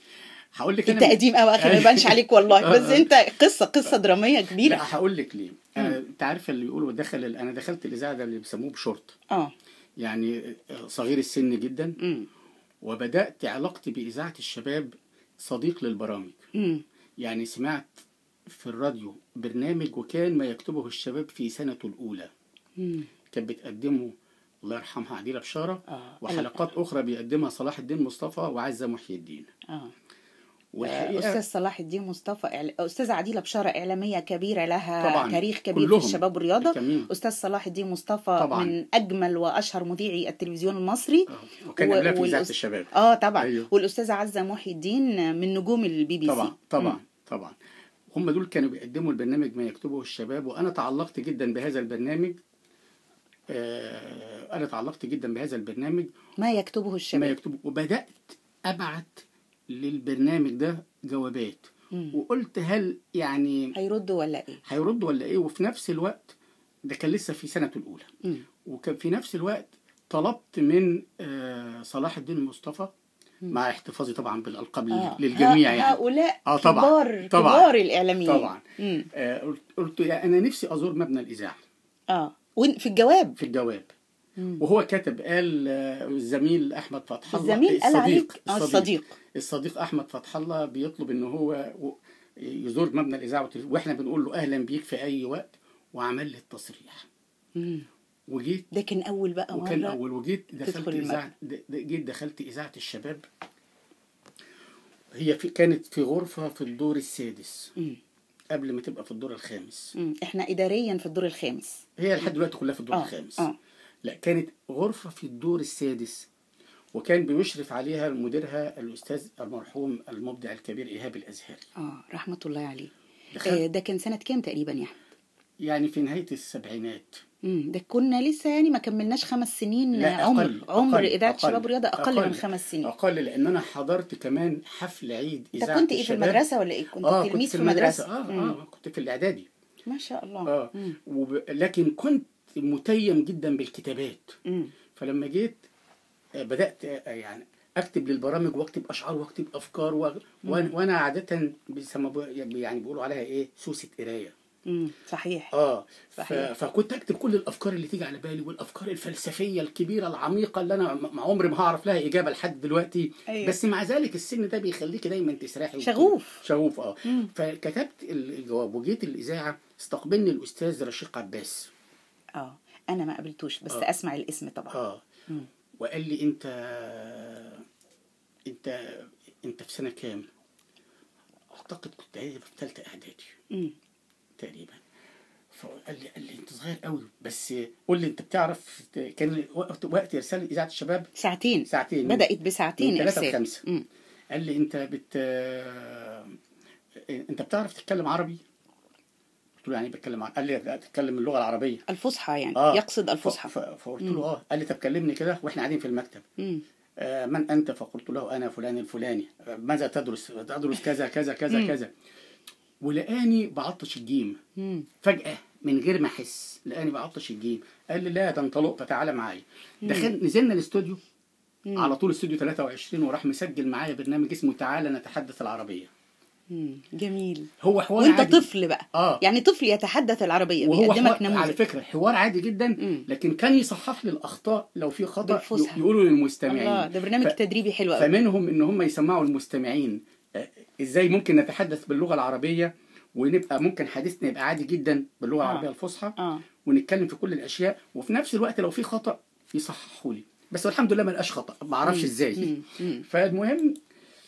هقول لك انت قديم قوي أخي ما يبانش عليك والله. بس. أنت قصة قصة درامية كبيرة. لا هقول لك ليه. أنت عارفه اللي بيقولوا دخل أنا دخلت الإذاعة ده اللي بيسموه بشرط. آه. يعني صغير السن جدا. امم وبدأت علاقتي بإذاعة الشباب صديق للبرامج. امم يعني سمعت في الراديو برنامج وكان ما يكتبه الشباب في سنته الأولى. كانت بتقدمه الله يرحمها عديلة بشارة آه. وحلقات أخرى بيقدمها صلاح الدين مصطفى وعزة محي الدين آه والحقيقة أستاذ صلاح الدين مصطفى إعل- أستاذة عديلة بشارة إعلامية كبيرة لها طبعاً. تاريخ كبير. في الشباب والرياضة جميل. أستاذ صلاح الدين مصطفى طبعاً. من أجمل وأشهر مذيعي التلفزيون المصري آه، وكان و- في والأس- الشباب آه طبعا أيوه. والأستاذة عزة محي الدين من نجوم البي بي سي طبعا طبعا طبعا هم دول كانوا بيقدموا البرنامج ما يكتبه الشباب وأنا تعلقت جدا بهذا البرنامج آه، أنا تعلقت جدا بهذا البرنامج. ما يكتبه ما الشباب يكتبه. وبدأت أبعت للبرنامج ده جوابات. مم. وقلت هل يعني هيردوا ولا إيه؟ هيردوا ولا إيه؟ وفي نفس الوقت ده كان لسه في سنته الأولى. مم. وكان في نفس الوقت طلبت من آه، صلاح الدين مصطفى مع احتفاظي طبعا بالألقاب آه. للجميع ه- يعني. هؤلاء آه، طبعاً. كبار طبعاً. كبار الإعلاميين. طبعا. آه، قلت قلت يا أنا نفسي أزور مبنى الإذاعة. آه. في الجواب. في الجواب. مم. وهو كتب قال آه، الزميل أحمد فتح الله الزميل قال عليك الصديق آه، الصديق. الصديق. أحمد فتح الله بيطلب إن هو يزور مبنى الإذاعة والتلفزيون، وإحنا بنقول له أهلا بيك في أي وقت وعمل لي التصريح. مم. وجيت. ده كان أول بقى وكان مره أول. وجيت دخلت إذاعة جيت دخلت إذاعة الشباب. هي في كانت في غرفة في الدور السادس. مم. قبل ما تبقى في الدور الخامس. مم. إحنا اداريا في الدور الخامس. هي لحد دلوقتي كلها في الدور آه الخامس. آه. لا كانت غرفة في الدور السادس وكان بيشرف عليها مديرها الأستاذ المرحوم المبدع الكبير إيهاب الأزهري. آه رحمة الله عليه. آه ده كان سنة كام تقريبا يعني يعني في نهاية السبعينات. ده كنا لسه يعني ما كملناش خمس سنين لا عمر أقل عمر أقل إذاعة أقل شباب رياضة أقل, من خمس سنين. أقل لأن أنا حضرت كمان حفل عيد أنت إذاعة كنت إيه في. المدرسة ولا إيه؟ كنت آه تلميذ كنت في مدرسه آه مم. آه كنت في الإعدادي. ما شاء الله. آه مم. وب... لكن كنت متيم جدا بالكتابات. مم. فلما جيت آه، بدأت آه، يعني أكتب للبرامج وأكتب أشعار وأكتب أفكار و... وأنا عاده بيسمى يعني بيقولوا عليها إيه؟ سوسة قراية. مم. صحيح آه. صحيح. فكنت أكتب كل الأفكار اللي تيجي على بالي والأفكار الفلسفية الكبيرة العميقة اللي أنا م- عمري ما هعرف لها إجابة لحد دلوقتي أيوة. بس مع ذلك السن ده بيخليكي دايما تسرحي شغوف. شغوف آه مم. فكتبت الجواب وجيت الإذاعة استقبلني الأستاذ رشيق عباس آه أنا ما قابلتوش بس آه. أسمع الاسم طبعا آه مم. وقال لي أنت أنت أنت في سنة كام أعتقد كنت في ثالثه إعدادي. تقريبا. فقال لي قال لي انت صغير قوي. بس قول لي انت بتعرف كان وقت إرسال إذاعة الشباب؟ ساعتين. ساعتين. بدأت بساعتين من لخمسة. مم. قال لي انت بت انت بتعرف تتكلم عربي؟ قلت له يعني بتكلم عربي. قال لي تتكلم اللغة العربية. الفصحى يعني. آه. يقصد الفصحى. فقلت له آه. قال لي طب كلمني كده وإحنا قاعدين في المكتب. مم. آه، من أنت؟ فقلت له أنا فلان الفلاني. آه، ماذا تدرس؟ تدرس كذا كذا كذا كذا. ولقاني بعطش الجيم. مم. فجأة من غير ما أحس لقاني بعطش الجيم. قال لي لا ده أنت لقطة تعالى معايا دخل نزلنا الاستوديو. على طول استوديو 23 وراح مسجل معايا برنامج اسمه تعالى نتحدث العربية. مم. جميل. هو حوار وأنت عادي. طفل بقى. آه. يعني طفل يتحدث العربية وهو بيقدمك حوار على نموذج فكرة حوار عادي جدا مم. لكن كان يصحح لي الأخطاء لو في خطأ بالفصحى. يقولوا للمستمعين. الله ده برنامج ف- تدريبي حلو قوي فمنهم إن هم يسمعوا المستمعين. آه، إزاي ممكن نتحدث باللغة العربية ونبقى ممكن حديثنا يبقى عادي جدا باللغة آه. العربية الفصحى آه ونتكلم في كل الأشياء وفي نفس الوقت لو في خطأ يصححوا لي بس الحمد لله ما لقاش خطأ ما أعرفش. إزاي. فالمهم